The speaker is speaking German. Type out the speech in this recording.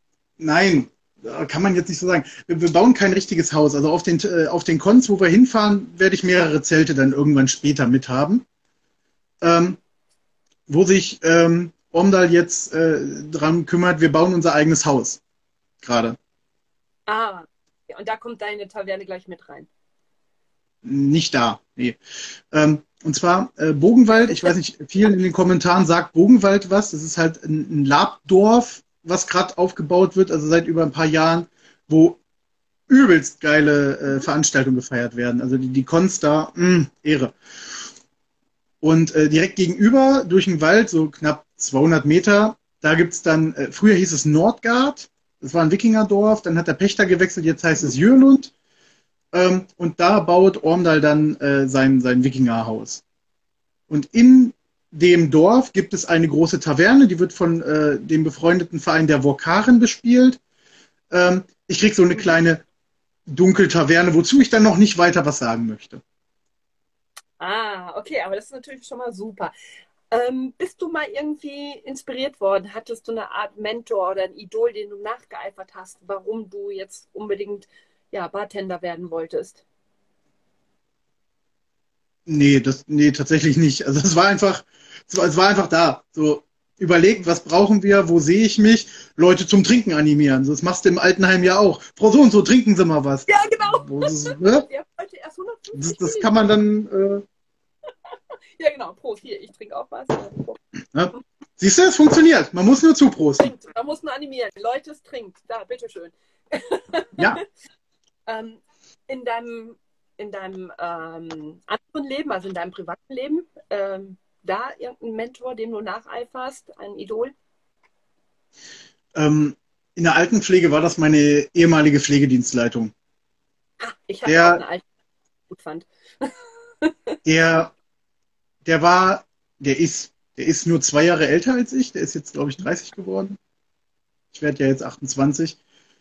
nein, kann man jetzt nicht so sagen. Wir, bauen kein richtiges Haus. Also auf den, äh, auf den Cons, wo wir hinfahren, werde ich mehrere Zelte dann irgendwann später mithaben. Ähm, wo sich ähm, Omdal jetzt äh, dran kümmert, wir bauen unser eigenes Haus. Gerade. Ah, und da kommt deine Taverne gleich mit rein nicht da. Nee. Ähm, und zwar äh, Bogenwald, ich weiß nicht, vielen in den Kommentaren sagt Bogenwald was. Das ist halt ein, ein Labdorf, was gerade aufgebaut wird, also seit über ein paar Jahren, wo übelst geile äh, Veranstaltungen gefeiert werden. Also die, die Cons da, mh, mm, Ehre. Und äh, direkt gegenüber, durch den Wald, so knapp 200 Meter, da gibt's dann, äh, früher hieß es Nordgard, das war ein Wikingerdorf, dann hat der Pächter gewechselt, jetzt heißt es Jürlund. Ähm, und da baut Ormdal dann äh, sein, sein Wikingerhaus. Und in dem Dorf gibt es eine große Taverne, die wird von äh, dem befreundeten Verein der Vokaren bespielt. Ähm, ich krieg so eine kleine Dunkeltaverne, wozu ich dann noch nicht weiter was sagen möchte. Ah, okay, aber das ist natürlich schon mal super. Ähm, bist du mal irgendwie inspiriert worden? Hattest du eine Art Mentor oder ein Idol, den du nachgeeifert hast, warum du jetzt unbedingt ja, Bartender werden wolltest? Nee, das, nee, tatsächlich nicht. Also es war einfach, es war, es war einfach da. So, überlegt, was brauchen wir, wo sehe ich mich, Leute zum Trinken animieren. So, das machst du im Altenheim ja auch. Frau so und so, trinken Sie mal was. Ja, genau. Das, ne? das, das, kann man dann. Äh... ja, genau. Prost, hier, ich trinke auch was. Ja. Siehst du, es funktioniert. Man muss nur zuprosten. Man muss nur animieren. Leute, es trinkt. Da, bitteschön. ja. ähm, in deinem, in deinem ähm, anderen Leben, also in deinem privaten Leben, ähm, da irgendein Mentor, dem du nacheiferst, ein Idol? Ähm, in der Altenpflege war das meine ehemalige Pflegedienstleitung. Ah, ich habe eine alte gut fand. der, der war, der ist, der ist nur zwei Jahre älter als ich. Der ist jetzt, glaube ich, 30 geworden. Ich werde ja jetzt 28